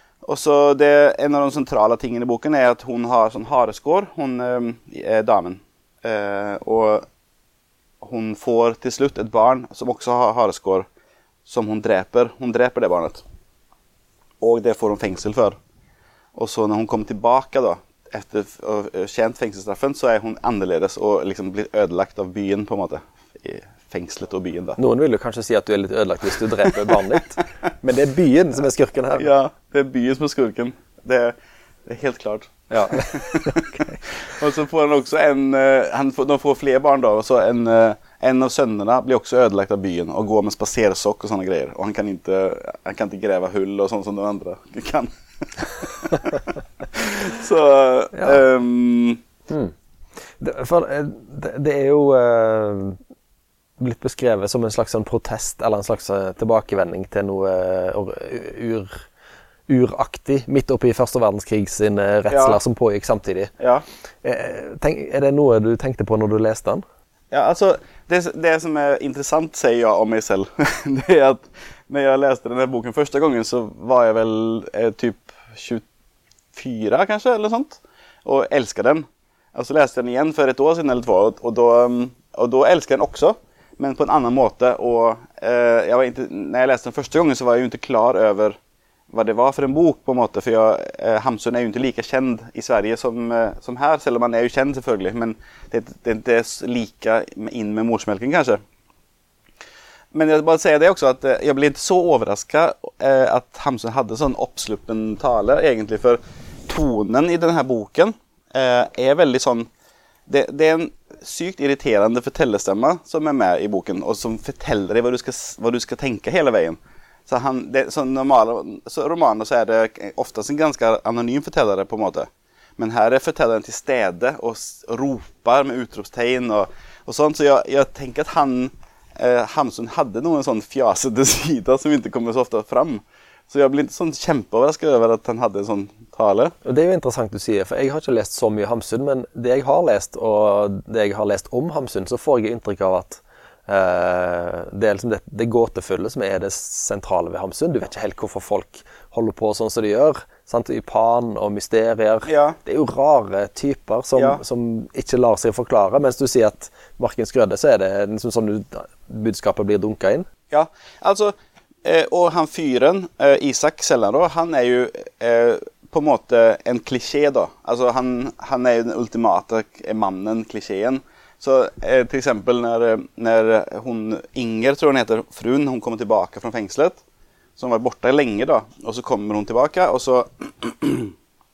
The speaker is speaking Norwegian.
Og så det, En av de sentrale tingene i boken er at hun har sånn hareskår, hun eh, er damen. Eh, og hun får til slutt et barn som også har hareskår, som hun dreper. Hun dreper det barnet. Og det får hun fengsel for. Og så når hun kommer tilbake da, etter å ha tjent fengselsstraffen, så er hun annerledes og liksom blir ødelagt av byen. på en måte fengselet og byen. da. Noen vil jo kanskje si at du er litt ødelagt hvis du dreper barnet ditt, men det er byen som er skurken her. Ja, det er byen som er skurken. Det er, det er helt klart. Ja. okay. og så får han også en uh, Han får, får flere barn, da. Og så en, uh, en av sønnene blir også ødelagt av byen og går med spasersokk og sånne greier. Og han kan ikke, han kan ikke grave hull og sånn som de andre kan. så ja. um, hmm. det, for eh, det, det, er jo uh, blitt beskrevet som en slags sånn protest eller en slags eh, tilbakevending til noe eh, ur, uraktig midt oppi første verdenskrig sine redsler ja. som pågikk samtidig. Ja. Eh, tenk, er det noe du tenkte på når du leste den? Ja, altså, det, det som er interessant, sier jeg om meg selv, det er at når jeg leste denne boken første gangen, så var jeg vel eh, typ 24, kanskje, eller sånt, og elska den. Og så leste jeg den igjen for et år siden eller to, og da, og da elsket jeg den også men på en annen måte. Og eh, jeg inte, når jeg leste den første gangen så var jeg jo ikke klar over hva det var for en bok. på en måte, For jeg, eh, Hamsun er jo ikke like kjent i Sverige som, eh, som her, selv om han er jo kjent, selvfølgelig. Men det, det er ikke like inn med morsmelken, kanskje. Men jeg bare si det også, at eh, jeg ble ikke så overraska eh, at Hamsun hadde sånn oppsluppen tale, egentlig. For tonen i denne boken eh, er veldig sånn det, det er en sykt irriterende fortellerstemme som er med i boken, og som forteller deg hva du skal, hva du skal tenke hele veien. Så, han, det, så normale så romaner så er det oftest en ganske anonym forteller, på en måte. Men her er fortelleren til stede og roper med utropstegn og, og sånn. Så jeg, jeg tenker at han eh, Hamsun hadde noen sånn fjasete sider som ikke kommer så ofte fram. Så jeg ble sånn kjempeoverraska over at han hadde en sånn tale. Og Det er jo interessant du sier, for jeg har ikke lest så mye Hamsun, men det jeg har lest, og det jeg har lest om Hamsun, så får jeg inntrykk av at eh, det er liksom det, det gåtefulle som er det sentrale ved Hamsun. Du vet ikke helt hvorfor folk holder på sånn som de gjør. Sant? I Pan og mysterier. Ja. Det er jo rare typer som, Ja. som ikke lar seg forklare. Mens du sier at Markens Grøde, så er det liksom sånn budskapet blir dunka inn. Ja, altså Og han fyren, eh, Isak Sellan, han er jo eh, på en måte en klisjé, da. Altså han, han er jo den ultimate mannen, klisjeen. Så eh, til eksempel når, eh, når hun Inger, tror hun heter, fruen, hun kommer tilbake fra fengselet. Så hun var borte lenge, da. Og så kommer hun tilbake, og så